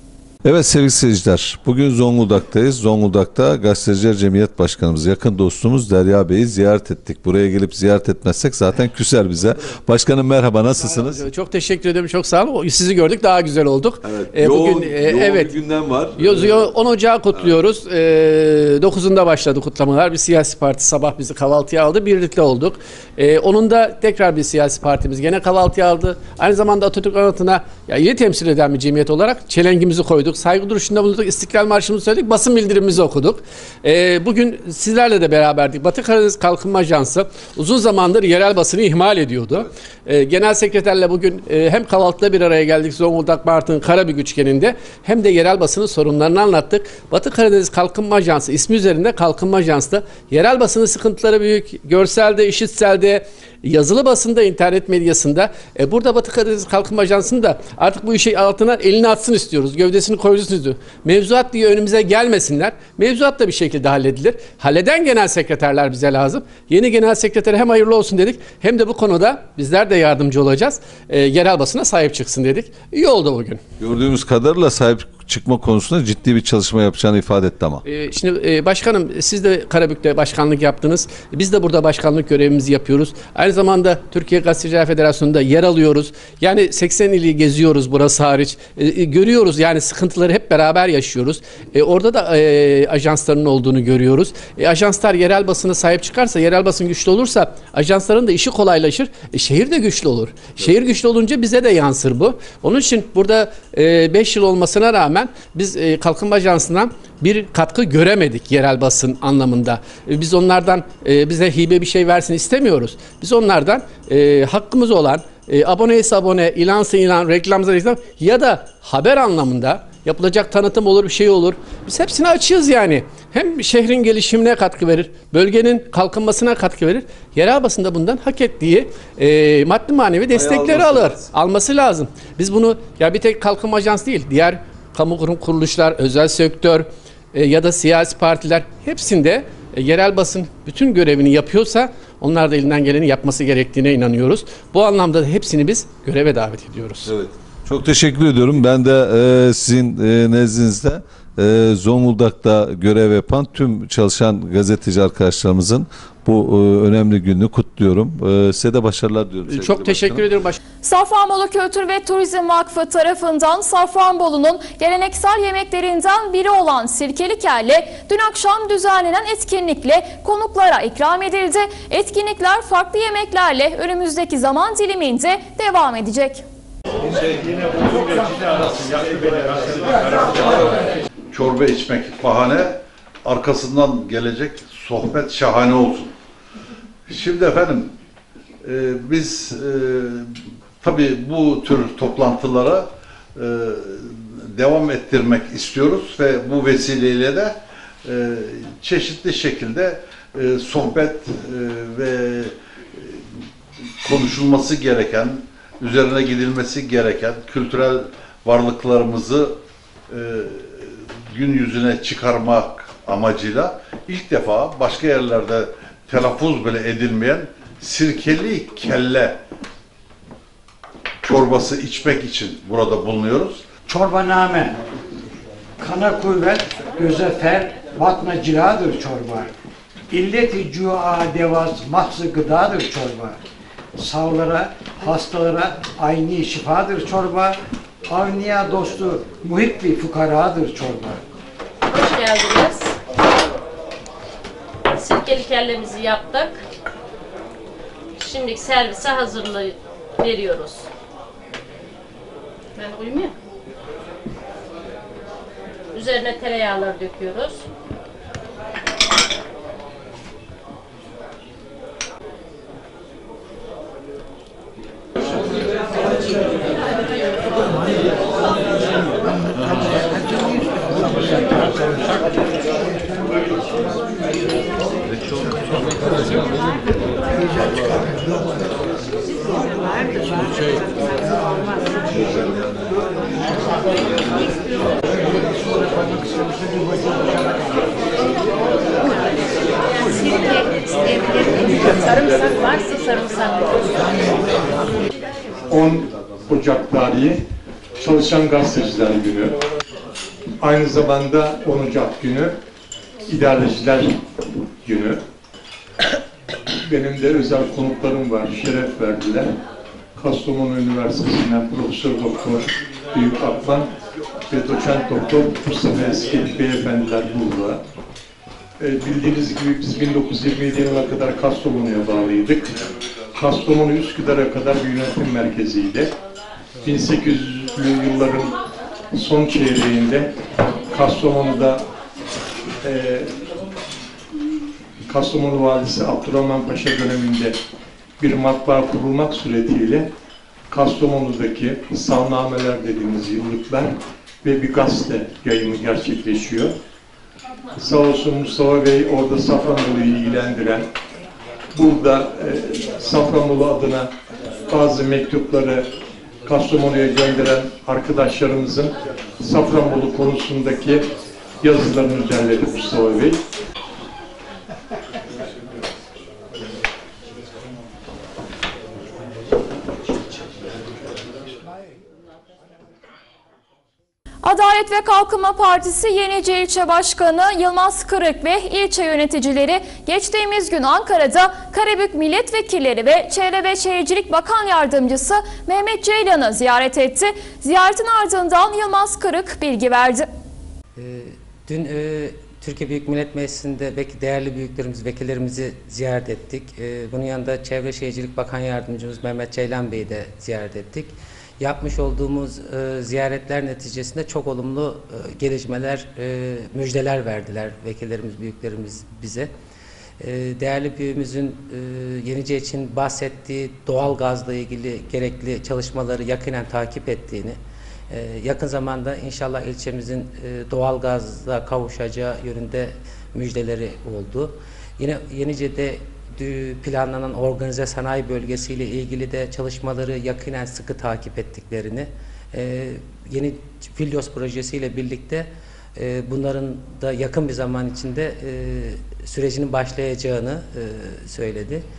Evet sevgili seyirciler, bugün Zonguldak'tayız. Zonguldak'ta Gazeteciler Cemiyet Başkanımız, yakın dostumuz Derya Bey'i ziyaret ettik. Buraya gelip ziyaret etmezsek zaten küser bize. Başkanım merhaba, nasılsınız? Çok teşekkür ederim. Çok sağ olun. Sizi gördük daha güzel olduk. Ee, bugün e, evet. gündem var. Yazıyor 10 Ocağı kutluyoruz. Ee, 9'unda başladı kutlamalar. Bir siyasi parti sabah bizi kahvaltıya aldı. Birlikte olduk. Ee, onun da tekrar bir siyasi partimiz gene kahvaltıya aldı. Aynı zamanda Atatürk anıtına ya iyi temsil eden bir cemiyet olarak çelengimizi koyduk. Saygı duruşunda bulunduk. İstiklal Marşımızı söyledik. Basın bildirimimizi okuduk. Ee, bugün sizlerle de beraberdik. Batı Karadeniz Kalkınma Ajansı uzun zamandır yerel basını ihmal ediyordu. Ee, Genel sekreterle bugün e, hem kahvaltıda bir araya geldik Zonguldak Bartın Karabük üçgeninde hem de yerel basının sorunlarını anlattık. Batı Karadeniz Kalkınma Ajansı ismi üzerinde Kalkınma Ajansı yerel basının sıkıntıları büyük. Görselde, işitselde, yazılı basında, internet medyasında. E, burada Batı Karadeniz Kalkınma Ajansı'nın da artık bu işi altına elini atsın istiyoruz. Gövdesini koysun istiyoruz. Mevzuat diye önümüze gelmesinler. Mevzuat da bir şekilde halledilir. Halleden genel sekreterler bize lazım. Yeni genel sekretere hem hayırlı olsun dedik hem de bu konuda bizler de yardımcı olacağız. E, yerel basına sahip çıksın dedik. İyi oldu bugün. Gördüğümüz kadarıyla sahip çıkma konusunda ciddi bir çalışma yapacağını ifade etti ama. Ee, Şimdi e, başkanım siz de Karabük'te başkanlık yaptınız. Biz de burada başkanlık görevimizi yapıyoruz. Aynı zamanda Türkiye Gazeteciler Federasyonu'nda yer alıyoruz. Yani 80 ili geziyoruz burası hariç. E, e, Görüyoruz yani sıkıntıları hep beraber yaşıyoruz. Orada da e, ajansların olduğunu görüyoruz. Ajanslar yerel basına sahip çıkarsa, yerel basın güçlü olursa ajansların da işi kolaylaşır. Şehir de güçlü olur. Şehir güçlü olunca bize de yansır bu. Onun için burada 5 yıl olmasına rağmen biz e, Kalkınma Ajansı'ndan bir katkı göremedik yerel basın anlamında. E, Biz onlardan e, bize hibe bir şey versin istemiyoruz. Biz onlardan e, hakkımız olan e, aboneyse abone, ilansa ilan, reklamsa reklam ya da haber anlamında yapılacak tanıtım olur bir şey olur. Biz hepsini açığız yani. Hem şehrin gelişimine katkı verir, bölgenin kalkınmasına katkı verir. Yerel basında bundan hak ettiği e, maddi manevi destekleri alır. lazım. Alması lazım. Biz bunu ya bir tek kalkınma ajansı değil, diğer kamu kurum kuruluşlar, özel sektör e, ya da siyasi partiler hepsinde e, yerel basın bütün görevini yapıyorsa onlar da elinden geleni yapması gerektiğine inanıyoruz. Bu anlamda da hepsini biz göreve davet ediyoruz. Evet. Çok teşekkür ediyorum. Ben de e, sizin e, nezdinizde e, Zonguldak'ta görev yapan tüm çalışan gazeteci arkadaşlarımızın bu e, önemli gününü kutluyorum. E, size de başarılar diliyorum. sevgili Çok teşekkür başkanım. ederim. Baş- Safranbolu Kültür ve Turizm Vakfı tarafından Safranbolu'nun geleneksel yemeklerinden biri olan sirkeli kelle dün akşam düzenlenen etkinlikle konuklara ikram edildi. Etkinlikler farklı yemeklerle önümüzdeki zaman diliminde devam edecek. Çorba içmek bahane, arkasından gelecek sohbet şahane olsun. Şimdi efendim, e, biz e, tabii bu tür toplantılara e, devam ettirmek istiyoruz ve bu vesileyle de e, çeşitli şekilde e, sohbet e, ve konuşulması gereken, üzerine gidilmesi gereken kültürel varlıklarımızı e, gün yüzüne çıkarmak amacıyla ilk defa başka yerlerde telaffuz bile edilmeyen sirkeli kelle çorbası içmek için burada bulunuyoruz. Çorbaname. Kana kuvvet, göze fer, batna ciladır çorba. İlleti cua devaz mahzı gıdadır çorba. Sağlara, hastalara aynı şifadır çorba. Avniya dostu muhibbi fukaradır çorba. Hoş geldiniz. Sirkeli kellemizi yaptık. Şimdi servise hazırlığı veriyoruz. Ben uyumuyor. Üzerine tereyağlar döküyoruz. Sarımsak varsa sarımsak. 10 Ocak tarihi Çalışan Gazeteciler Günü. Aynı zamanda 10 Ocak günü İdareciler Günü. Benim de özel konuklarım var, şeref verdiler. Kastamonu Üniversitesi'nden Profesör Doktor Büyük Akman ve Doçent Doktor Mustafa Eski beyefendiler burada. E, bildiğiniz gibi biz 1927 yılına kadar Kastamonu'ya bağlıydık. Kastamonu Üsküdar'a kadar bir yönetim merkeziydi. 1800'lü yılların son çeyreğinde Kastamonu'da e, Kastamonu Valisi Abdurrahman Paşa döneminde bir matbaa kurulmak suretiyle Kastamonu'daki salnameler dediğimiz yıllıklar ve bir gazete yayını gerçekleşiyor. Sağ olsun Mustafa Bey orada Safranbolu'yu ilgilendiren, burada e, Safranbolu adına bazı mektupları Kastamonu'ya gönderen arkadaşlarımızın Safranbolu konusundaki yazılarını derledi Mustafa Bey. Adalet ve Kalkınma Partisi Yenice İlçe Başkanı Yılmaz Kırık ve ilçe yöneticileri geçtiğimiz gün Ankara'da Karabük Milletvekilleri ve Çevre ve Şehircilik Bakan Yardımcısı Mehmet Ceylan'ı ziyaret etti. Ziyaretin ardından Yılmaz Kırık bilgi verdi. Ee, Dün e, Türkiye Büyük Millet Meclisi'nde belki değerli büyüklerimiz, vekillerimizi ziyaret ettik. Ee, bunun yanında Çevre Şehircilik Bakan Yardımcımız Mehmet Ceylan Bey'i de ziyaret ettik. Yapmış olduğumuz e, ziyaretler neticesinde çok olumlu e, gelişmeler, e, müjdeler verdiler vekillerimiz, büyüklerimiz bize. E, değerli büyüğümüzün e, Yenice için bahsettiği doğal gazla ilgili gerekli çalışmaları yakinen takip ettiğini, ee, yakın zamanda inşallah ilçemizin e, doğal gazla kavuşacağı yönünde müjdeleri oldu. Yine Yenice'de planlanan organize sanayi bölgesiyle ilgili de çalışmaları yakinen sıkı takip ettiklerini, e, yeni Filyos projesiyle birlikte e, bunların da yakın bir zaman içinde e, sürecinin başlayacağını e, söyledi.